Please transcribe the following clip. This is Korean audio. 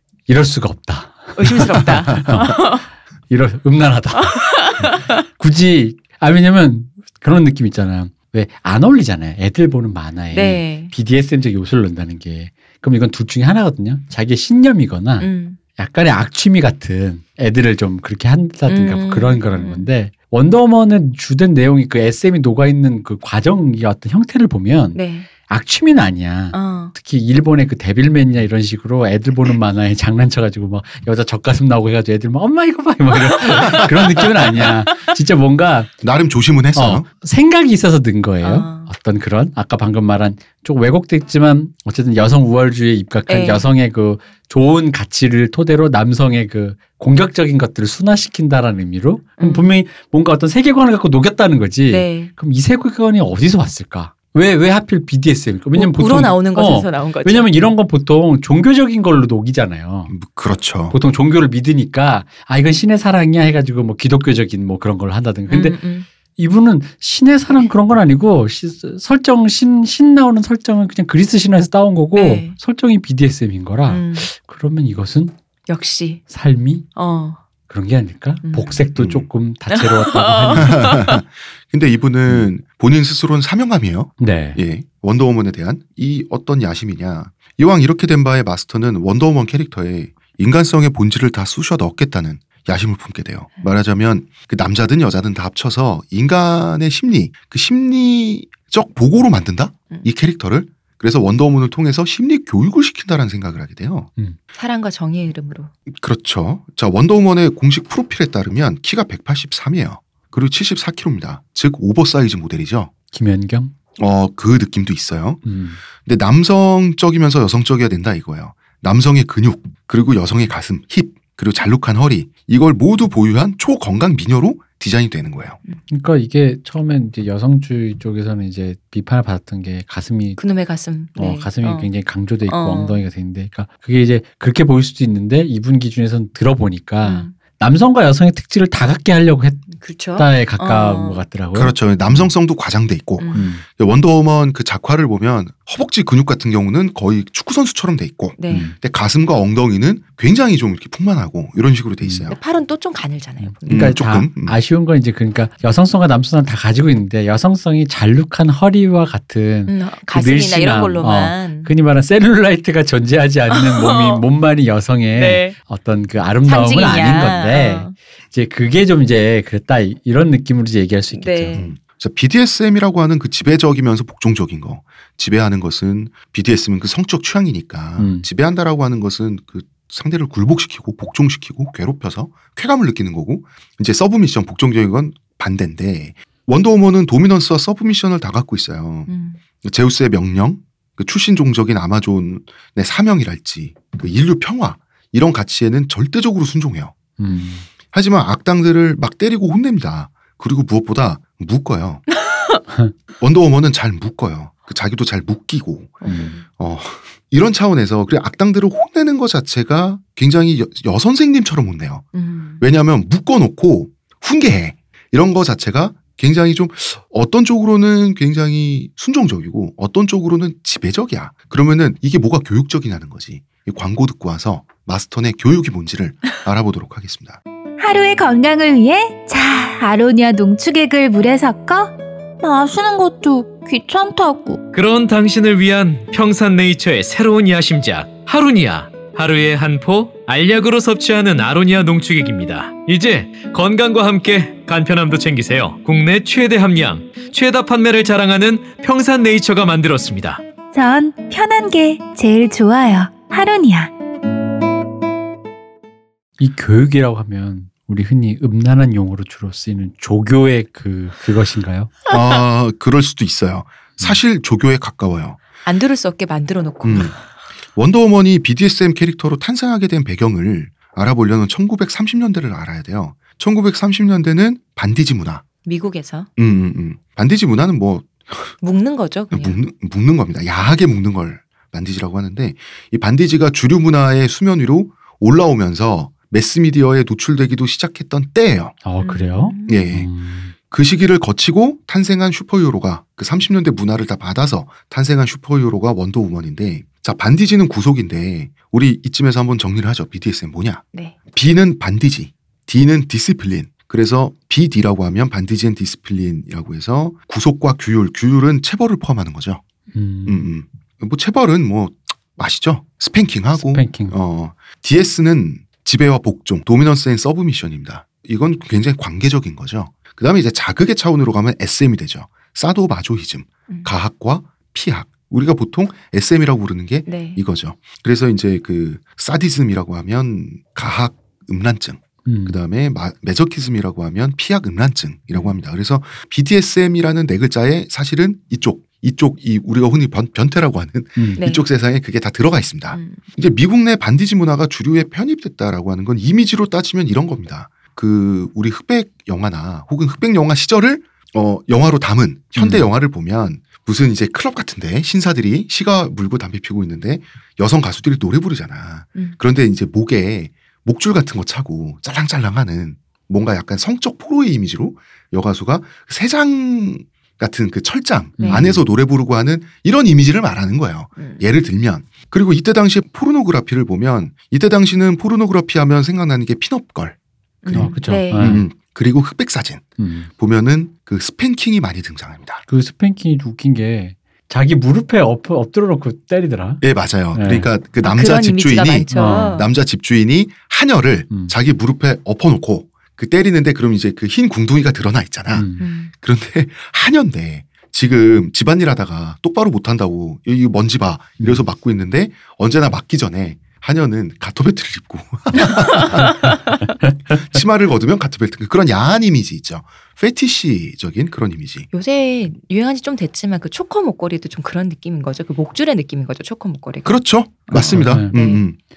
이럴 수가 없다. 의심스럽다. 이럴 음란하다. 굳이 아 왜냐면 그런 느낌 있잖아. 왜 안 어울리잖아요. 애들 보는 만화에 네. BDSM적 요소를 넣는다는 게. 그럼 이건 둘 중에 하나거든요. 자기의 신념이거나 음. 약간의 악취미 같은 애들을 좀 그렇게 한다든가 뭐 음. 그런 거라는 건데 원더우먼의 주된 내용이 그 SM이 녹아 있는 그 과정의 어떤 형태를 보면 네. 악취미는 아니야. 어. 특히 일본의 그 데빌맨이나 이런 식으로 애들 보는 만화에 장난쳐가지고 막 여자 젖가슴 나오고 해가지고 애들 막 엄마 이거 봐 막 이런 그런 느낌은 아니야. 진짜 뭔가 나름 조심은 했어요. 어, 생각이 있어서 는 거예요. 어. 어떤 그런 아까 방금 말한 조금 왜곡됐지만 어쨌든 여성 우월주의에 입각한 네. 여성의 그 좋은 가치를 토대로 남성의 그 공격적인 것들을 순화시킨다라는 의미로 그럼 음. 분명히 뭔가 어떤 세계관을 갖고 녹였다는 거지. 네. 그럼 이 세계관이 어디서 왔을까? 왜 왜 하필 BDSM일까? 왜냐면 보통 우러 나오는 어, 것에서 나온 거죠. 왜냐면 이런 건 보통 종교적인 걸로 녹이잖아요. 뭐 그렇죠. 보통 종교를 믿으니까 아 이건 신의 사랑이야 해가지고 뭐 기독교적인 뭐 그런 걸 한다든가. 근데 음, 음. 이분은 신의 사랑 그런 건 아니고 시- 설정 신, 신 나오는 설정은 그냥 그리스 신화에서 따온 거고 네. 설정이 BDSM인 거라 음. 그러면 이것은 역시 삶이 어. 그런 게 아닐까? 음. 복색도 음. 조금 다채로웠다고 하니. 근데 이분은 본인 스스로는 사명감이에요. 네. 예. 원더우먼에 대한 이 어떤 야심이냐. 이왕 이렇게 된 바에 마스터는 원더우먼 캐릭터에 인간성의 본질을 다 쑤셔 넣겠다는 야심을 품게 돼요. 말하자면 그 남자든 여자든 다 합쳐서 인간의 심리, 그 심리적 보고로 만든다? 음. 이 캐릭터를. 그래서 원더우먼을 통해서 심리 교육을 시킨다라는 생각을 하게 돼요. 사랑과 정의의 이름으로. 그렇죠. 자, 원더우먼의 공식 프로필에 따르면 키가 183이에요. 그리고 74kg입니다. 즉 오버사이즈 모델이죠. 김연경. 어, 그 느낌도 있어요. 음. 근데 남성적이면서 여성적이어야 된다 이거예요. 남성의 근육, 그리고 여성의 가슴, 힙, 그리고 잘룩한 허리 이걸 모두 보유한 초건강 미녀로 디자인이 되는 거예요. 그러니까 이게 처음엔 이제 여성주의 쪽에서는 이제 비판을 받았던 게 가슴이 그놈의 가슴. 어, 네. 가슴이 어. 굉장히 강조돼 있고 어. 엉덩이가 돼 있는데, 그러니까 그게 이제 그렇게 보일 수도 있는데 이분 기준에서는 들어보니까 음. 남성과 여성의 특질을 다 갖게 하려고 그렇죠. 했다에 가까운 어. 것 같더라고요. 그렇죠. 남성성도 과장돼 있고 음. 음. 원더우먼 그 작화를 보면 허벅지 근육 같은 경우는 거의 축구 선수처럼 돼 있고, 네. 음. 근데 가슴과 엉덩이는 굉장히 좀 이렇게 풍만하고 이런 식으로 돼 있어요. 팔은 또 좀 가늘잖아요. 보면. 그러니까 음, 다 조금. 음. 아쉬운 건 이제 그러니까 여성성과 남성은 다 가지고 있는데 여성성이 잘룩한 허리와 같은 음, 가슴이나 늘씬함, 이런 걸로만. 흔히 말하는 셀룰라이트가 존재하지 않는 몸이 몸만이 여성의 네. 어떤 그 아름다움은. 아닌 건데 어. 이제 그게 좀 이제 그랬다 이- 이런 느낌으로 이제 얘기할 수 있겠죠. 네. 음. 자, BDSM이라고 하는 그 지배적이면서 복종적인 거. 지배하는 것은 BDSM은 그 성적 취향이니까 음. 지배한다라고 하는 것은 그 상대를 굴복시키고 복종시키고 괴롭혀서 쾌감을 느끼는 거고 이제 서브미션 복종적인 건 반대인데 원더우먼은 도미넌스와 서브미션을 다 갖고 있어요. 음. 제우스의 명령, 그 출신 종적인 아마존의 사명이랄지 그 인류 평화 이런 가치에는 절대적으로 순종해요. 음. 하지만 악당들을 막 때리고 혼냅니다. 그리고 무엇보다 묶어요. 원더우먼은 잘 묶어요. 그 자기도 잘 묶이고 음. 어, 이런 차원에서 그래 악당들을 혼내는 것 자체가 굉장히 여, 여선생님처럼 혼내요. 음. 왜냐하면 묶어놓고 훈계해 이런 거 자체가 굉장히 좀 어떤 쪽으로는 굉장히 순종적이고 어떤 쪽으로는 지배적이야. 그러면은 이게 뭐가 교육적이냐는 거지. 이 광고 듣고 와서 마스터의 교육이 뭔지를 알아보도록 하겠습니다. 하루의 건강을 위해 자 아로니아 농축액을 물에 섞어 마시는 것도 귀찮다고 그런 당신을 위한 평산네이처의 새로운 야심작 하루니아 하루에 한 포 알약으로 섭취하는 아로니아 농축액입니다. 이제 건강과 함께 간편함도 챙기세요. 국내 최대 함량, 최다 판매를 자랑하는 평산네이처가 만들었습니다. 전 편한 게 제일 좋아요 하루니아 이 교육이라고 하면 우리 흔히 음란한 용어로 주로 쓰이는 조교의 그 그것인가요? 아 그럴 수도 있어요. 사실 조교에 가까워요. 안 들을 수 없게 만들어 놓고. 음. 원더우먼이 BDSM 캐릭터로 탄생하게 된 배경을 알아보려면 1930년대를 알아야 돼요. 1930년대는 반디지 문화. 미국에서 음, 음, 음. 반디지 문화는 뭐 묶는 거죠. 그냥. 묶는, 묶는 겁니다. 야하게 묶는 걸 반디지라고 하는데 이 반디지가 주류 문화의 수면 위로 올라오면서 매스미디어에 노출되기도 시작했던 때예요. 어 그래요? 음. 예. 음. 그 시기를 거치고 탄생한 슈퍼히어로가 그 30년대 문화를 다 받아서 탄생한 슈퍼히어로가 원더우먼인데 자 반디지는 구속인데 우리 이쯤에서 한번 정리를 하죠. BDSM 뭐냐? 네. B는 반디지, D는 디스플린. 그래서 BD라고 하면 반디지 앤 디스플린이라고 해서 구속과 규율, 규율은 체벌을 포함하는 거죠. 음. 음, 음. 뭐 체벌은 뭐 아시죠? 스팽킹하고 스팽킹. 어, DS는 지배와 복종, 도미넌스 앤 서브미션입니다. 이건 굉장히 관계적인 거죠. 그 다음에 이제 자극의 차원으로 가면 SM이 되죠. 사도 마조히즘, 음. 가학과 피학. 우리가 보통 SM이라고 부르는 게 네. 이거죠. 그래서 이제 그 사디즘이라고 하면 가학 음란증, 음. 그 다음에 메저키즘이라고 하면 피학 음란증이라고 합니다. 그래서 BDSM이라는 네 글자에 사실은 이쪽, 이쪽 이 우리가 흔히 변, 변태라고 하는 음. 네. 이쪽 세상에 그게 다 들어가 있습니다. 음. 이제 미국 내 반디지 문화가 주류에 편입됐다라고 하는 건 이미지로 따지면 이런 겁니다. 그 우리 흑백 영화나 혹은 흑백 영화 시절을 어 영화로 담은 현대 음. 영화를 보면 무슨 이제 클럽 같은데 신사들이 시가 물고 담배 피고 있는데 여성 가수들이 노래 부르잖아. 음. 그런데 이제 목에 목줄 같은 거 차고 짤랑짤랑하는 뭔가 약간 성적 포로의 이미지로 여가수가 세 장 같은 그 철장 네. 안에서 노래 부르고 하는 이런 이미지를 말하는 거예요. 음. 예를 들면 그리고 이때 당시 포르노그라피를 보면 이때 당시는 포르노그라피 하면 생각나는 게 핀업걸 음. 어, 그쵸. 네. 네. 음, 그리고 흑백 사진 음. 보면은 그 스팽킹이 많이 등장합니다. 그 스팽킹이 웃긴 게 자기 무릎에 엎, 엎드려 놓고 때리더라. 예 맞아요. 네. 그러니까 그 남자 그런 이미지가 집주인이. 어, 남자 집주인이 하녀를 음. 자기 무릎에 엎어 놓고 그 때리는데 그럼 이제 그 흰 궁둥이가 드러나 있잖아. 음. 음. 그런데 하녀인데 지금 집안일 하다가 똑바로 못 한다고 이 먼지 봐 이래서 막고 있는데 언제나 맞기 전에 하녀는 가토벨트를 입고 치마를 걷으면 가토벨트 그런 야한 이미지 있죠 페티시적인 그런 이미지 요새 유행한 지 좀 됐지만 그 초커 목걸이도 좀 그런 느낌인 거죠. 그 목줄의 느낌인 거죠. 초커 목걸이가. 그렇죠 맞습니다 네. 음, 네. 음.